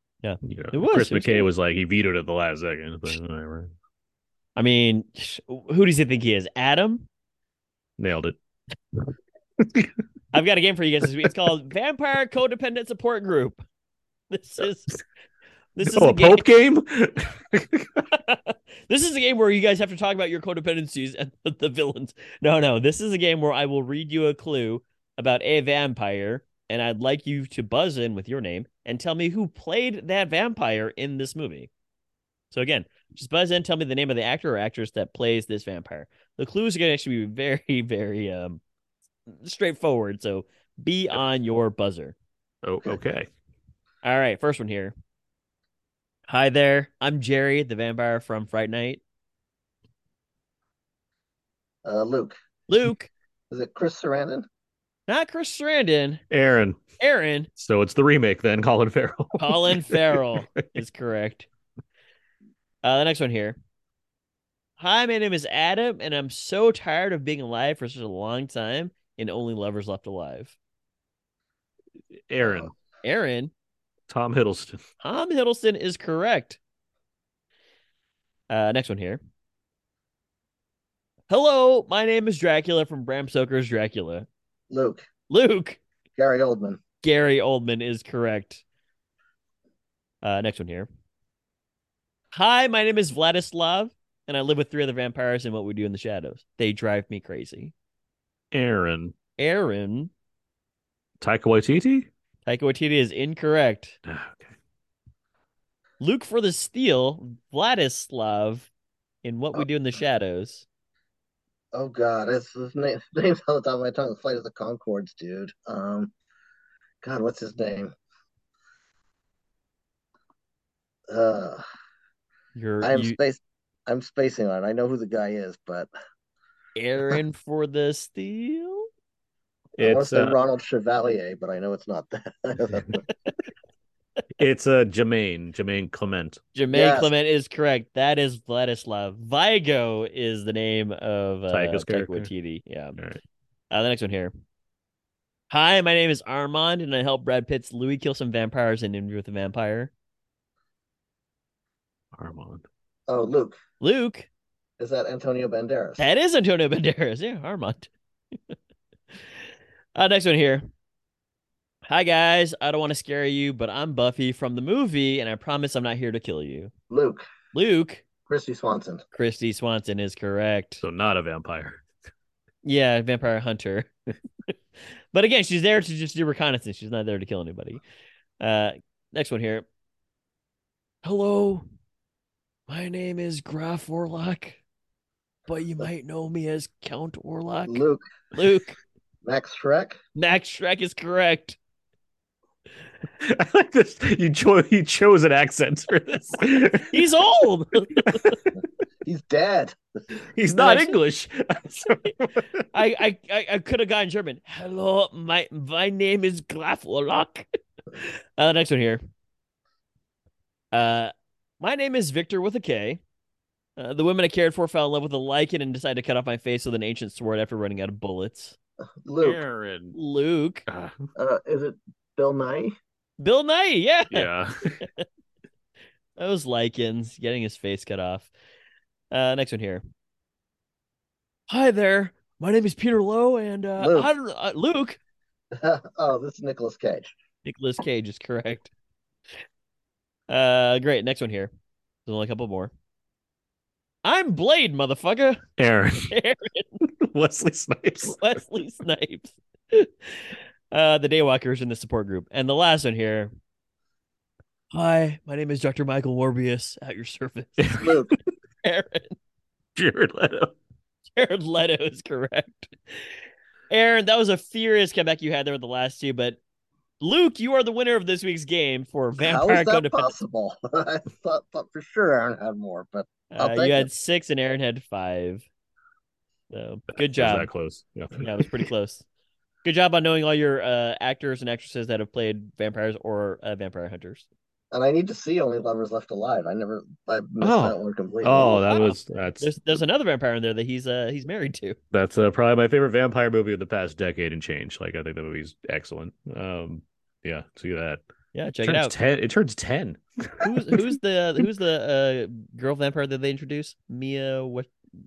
Yeah, You know, it was. Chris it was McKay good. was like he vetoed it at the last second, but whatever. I mean, who does he think he is? Adam? Nailed it. I've got a game for you guys this week. It's called Vampire Codependent Support Group. This is this is oh, a game. Pope game? this is a game where you guys have to talk about your codependencies and the villains. No, no, this is a game where I will read you a clue about a vampire, and I'd like you to buzz in with your name and tell me who played that vampire in this movie. So again, just buzz in, tell me the name of the actor or actress that plays this vampire. The clues are going to actually be very, very um straightforward. So be on your buzzer. oh, okay. All right, first one here. Hi there, I'm Jerry, the vampire from Fright Night. Uh, Luke, Luke, is it Chris Sarandon? Not Chris Sarandon. Aaron. Aaron, So it's the remake then, Colin Farrell. Colin Farrell is correct. Uh, the next one here. Hi, my name is Adam, and I'm so tired of being alive for such a long time and only lovers left alive. Aaron. Aaron, Tom Hiddleston. Tom Hiddleston is correct. Uh, next one here. Hello, my name is Dracula from Bram Stoker's Dracula. Luke, Luke, Gary Oldman. Gary Oldman is correct. Uh, next one here. Hi, my name is Vladislav, and I live with three other vampires in what we do in the shadows. They drive me crazy. Aaron. Aaron, Taika Waititi? Taika Waititi is incorrect. Ah, okay. Luke for the steal, Vladislav in what we do in the shadows. Oh God, it's his name. Name's on the top of my tongue. The Flight of the Conchords, dude. Um, God, what's his name? Uh, You're I'm you, space. I'm spacing on. it. I know who the guy is, but Aaron for the steal. I want to say uh, Ronald Chevalier, but I know it's not that. it's uh Jemaine, Jemaine Clement. Jemaine Yes. Clement is correct. That is Vladislav. Viago is the name of uh, Taika's Taika character. Waititi. Yeah. All right. Uh, the next one here. Hi, my name is Armand, and I help Brad Pitt's Louis kill some vampires in Interview with the Vampire. Armand. oh, Luke, Luke, is that Antonio Banderas? that is Antonio Banderas. Yeah, Armand. uh, next one here. Hi guys, I don't want to scare you, but I'm Buffy from the movie, and I promise I'm not here to kill you. Luke, Luke, Kristy Swanson. Kristy Swanson is correct. So not a vampire. Yeah, vampire hunter. but again, she's there to just do reconnaissance. She's not there to kill anybody. Uh, next one here. Hello, my name is Graf Orlok, but you might know me as Count Orlok. Luke, Luke, Max Schreck. Max Schreck is correct. I like this. You chose you chose an accent for this. He's old. He's dead. He's not Nice. English. I I I, I could have gone German. Hello, my my name is Graf Orlok. Uh, the next one here. Uh, my name is Victor with a K. Uh, the women I cared for fell in love with a lycan and decided to cut off my face with an ancient sword after running out of bullets. Luke. Aaron. Luke. Uh, Uh, is it Bill Nighy? Bill Nighy. Yeah. yeah. Those lycans getting his face cut off. Uh, next one here. Hi there. My name is Peter Loew, and uh, Luke. I don't, uh, Luke. oh, this is Nicolas Cage. Nicolas Cage is correct. Uh, great. Next one here. There's only a couple more. I'm Blade, motherfucker. Aaron. Aaron Wesley Snipes. Wesley Snipes. Uh, the Daywalkers in the support group, and the last one here. Hi, my name is Dr. Michael Morbius at your service. Luke. Aaron. Jared Leto. Jared Leto is correct. Aaron, that was a furious comeback you had there with the last two, but Luke, you are the winner of this week's game for How Vampire is that possible? I thought, thought for sure Aaron had more, but Uh, you it. had six and Aaron had five. So good job. that close. Yeah. Yeah, it was pretty close. Good job on knowing all your uh, actors and actresses that have played vampires or uh, vampire hunters. And I need to see Only Lovers Left Alive. I never, I missed Oh. that one completely. Oh, that Wow. was that's There's there's another vampire in there that he's uh he's married to. that's uh, probably my favorite vampire movie of the past decade and change. Like I think the movie's excellent. Um, yeah, see that. Yeah, check turns it out. Ten. It turns ten. Who's who's the who's the uh girl vampire that they introduced? Mia what